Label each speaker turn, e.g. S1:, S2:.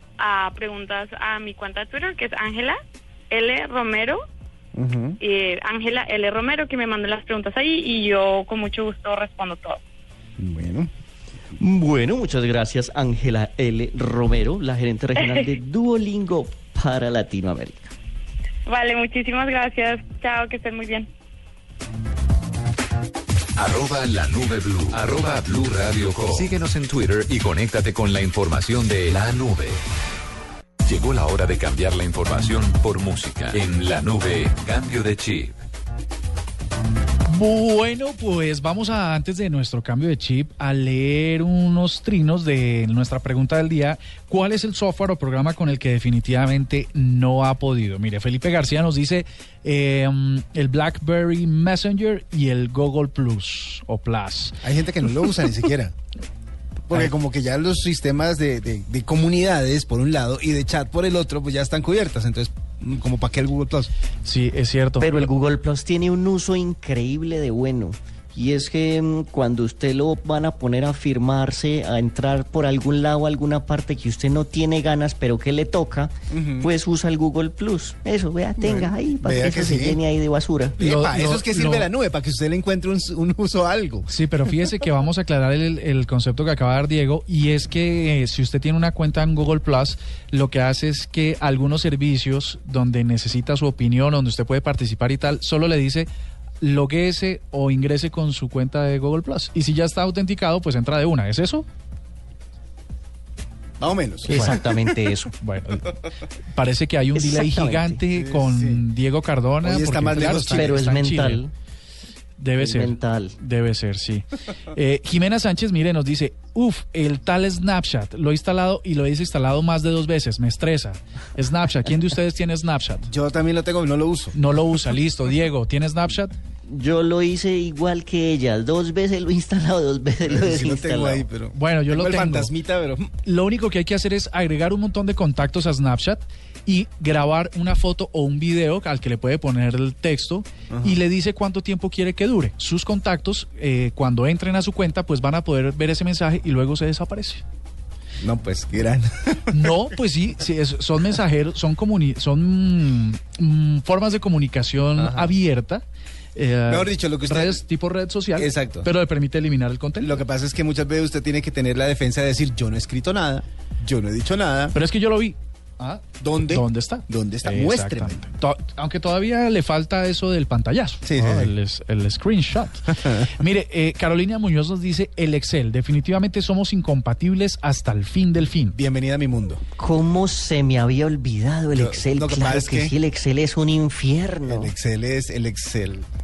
S1: ah, preguntas a mi cuenta de Twitter que es Ángela L Romero Eh, Ángela L Romero que me manden las preguntas ahí y yo con mucho gusto respondo todo.
S2: Bueno.
S3: Bueno, muchas gracias Ángela L. Romero, la gerente regional de Duolingo para Latinoamérica.
S1: Vale, muchísimas gracias. Chao, que estén muy bien.
S4: Arroba la nube blue. Arroba blue radio com. Síguenos en Twitter y conéctate con la información de la nube. Llegó la hora de cambiar la información por música. En la nube, cambio de chip.
S5: Bueno, pues vamos a, antes de nuestro cambio de chip, a leer unos trinos de nuestra pregunta del día. ¿Cuál es el software o programa con el que definitivamente no ha podido? Mire, Felipe García nos dice eh, el BlackBerry Messenger y el Google Plus o Plus.
S2: Hay gente que no lo usa ni siquiera. Porque como que ya los sistemas de, de- de comunidades por un lado y de chat por el otro, pues ya están cubiertas. Entonces, mm, como para qué el Google Plus.
S5: Sí, es cierto.
S3: Pero el Google Plus tiene un uso increíble de bueno. Y es que mm, cuando usted lo van a poner a firmarse, a entrar por algún lado, alguna parte que usted no tiene ganas, pero que le toca, pues usa el Google Plus. Eso, vea, tenga
S2: Bueno,
S3: ahí, para
S2: vea
S3: que eso
S2: que
S3: se
S2: sí.
S3: llene ahí de basura.
S5: Lo-
S2: Epa, eso es que sirve
S5: lo-
S2: la nube, para que usted le encuentre un, un uso a algo.
S5: Sí, pero fíjese que vamos a aclarar el, el concepto que acaba de dar Diego y es que eh, si usted tiene una cuenta en Google Plus, lo que hace es que algunos servicios donde necesita su opinión, donde usted puede participar y tal, solo le dice loguese o ingrese con su cuenta de Google Plus. Y si ya está autenticado, pues entra de una. ¿Es eso?
S2: Más o menos.
S3: Exactamente eso.
S5: Bueno, parece que hay un delay gigante con Diego Cardona.
S2: Hoy está
S5: porque,
S2: más
S5: claro,
S2: lejos
S5: está-
S3: Pero es
S5: Chile. Debe
S3: Es
S5: ser.
S3: mental.
S5: Debe ser, sí. Eh, Jimena Sánchez, mire, nos dice, uff, el tal Snapchat, lo he instalado y lo he desinstalado más de dos veces, me estresa. Snapchat, ¿quién de ustedes tiene Snapchat?
S2: Yo también lo tengo, no lo uso.
S5: No lo usa, listo. Diego, ¿tiene Snapchat?
S3: Yo lo hice igual que ella. Dos veces lo he instalado, dos veces lo he
S2: Sí lo
S3: desinstalado.
S2: tengo ahí, pero...
S5: Bueno, yo
S2: tengo
S5: lo
S2: el
S5: tengo.
S2: fantasmita, pero...
S5: Lo único que hay que hacer es agregar un montón de contactos a Snapchat y grabar una foto o un video al que le puede poner el texto y le dice cuánto tiempo quiere que dure. Sus contactos, eh, cuando entren a su cuenta, pues van a poder ver ese mensaje y luego se desaparece.
S2: No, pues, qué gran.
S5: No, pues sí, sí, es- son mensajeros, son, comuni- son mm, formas de comunicación
S2: Ajá.
S5: abierta. eh,
S2: Mejor dicho, lo que usted-
S5: redes tipo red social.
S2: Exacto.
S5: Pero le permite eliminar el contenido.
S2: Lo que pasa es que muchas veces usted tiene que tener la defensa de decir, yo no he escrito nada, yo no he dicho nada.
S5: Pero es que yo lo vi. Ah,
S2: ¿Dónde?
S5: ¿Dónde está?
S2: ¿Dónde está? Muéstreme.
S5: To- aunque todavía le falta eso del pantallazo,
S2: Sí,
S5: ¿no?
S2: sí, sí.
S5: El, screenshot. Mire, eh, Carolina Muñoz nos dice el Excel. Definitivamente somos incompatibles hasta el fin del fin.
S2: Bienvenida a mi mundo.
S3: ¿Cómo se me había olvidado el Excel?
S2: lo que
S3: claro
S2: pasa es
S3: que,
S2: que-
S3: sí, el Excel es un infierno.
S2: El Excel es el Excel.